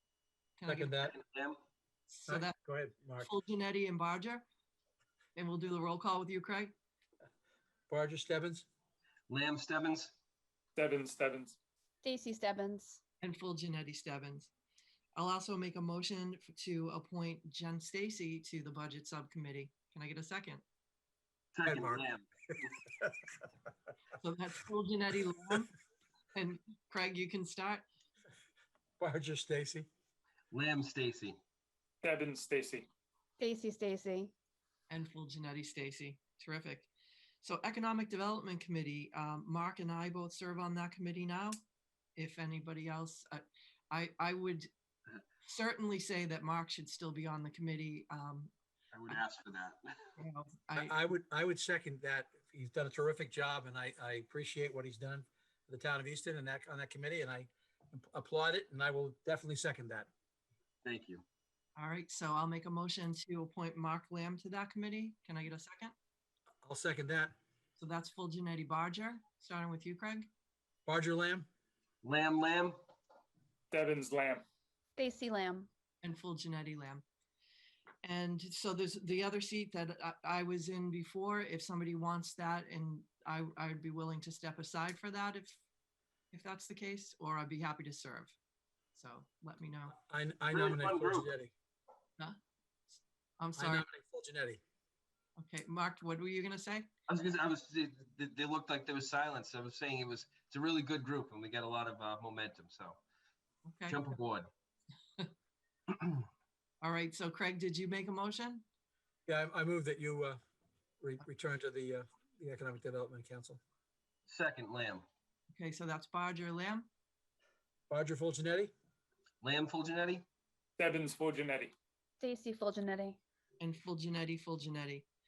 Can I get- Second that. Tim, So that, Go ahead, Mark. full Janetti and Barger. And we'll do the roll call with you, Craig. Barger Stebbins, Lamb Stebbins, Stebbins, Stebbins, Stacy Stebbins, And full Janetti Stebbins. I'll also make a motion f- to appoint Jen Stacy to the Budget Subcommittee. Can I get a second? second Mark. Lamb. So that's full Janetti. Lamb. And Craig, you can start. Barger Stacy, Lamb Stacy, Stebbins, Stacy, Stacy Stacy, and full Janetti Stacy. Terrific. So Economic Development Committee, um, Mark and I both serve on that committee now. If anybody else, uh, I, I would certainly say that Mark should still be on the committee. Um, I would ask for that. you know, I, I, I would, I would second that. He's done a terrific job and I, I appreciate what he's done for the town of Easton and that, on that committee and I applaud it and I will definitely second that. Thank you. all right, so I'll make a motion to appoint Mark Lamb to that committee. Can I get a second? I'll second that. So that's full Janetti Barger, starting with you, Craig, Barger Lamb, Lamb, Lamb, Stebbins, Lamb, Stacy Lamb, and full Janetti Lamb. And so there's the other seat that I, I was in before, if somebody wants that, and I, I'd be willing to step aside for that if, if that's the case, or I'd be happy to serve. So let me know. I, I Really nominate fun Phil group. Janetti. I'm I sorry. nominate Phil Janetti. Okay, Mark, what were you gonna say? I was gonna, I was, they, they- they looked like there was silence. I was saying it was, it's a really good group and we got a lot of uh, momentum, so Okay, jump aboard. all right. So Craig, did you make a motion? Yeah, I, I move that you, uh, re- return to the, uh, the Economic Development Council. Second Lamb, Okay, so that's Barger Lamb Barger Phil Janetti, Lamb Fulgenetti, Stebbins, Fulgenetti, Stacy Fulgenetti, and full Janetti, full Janetti.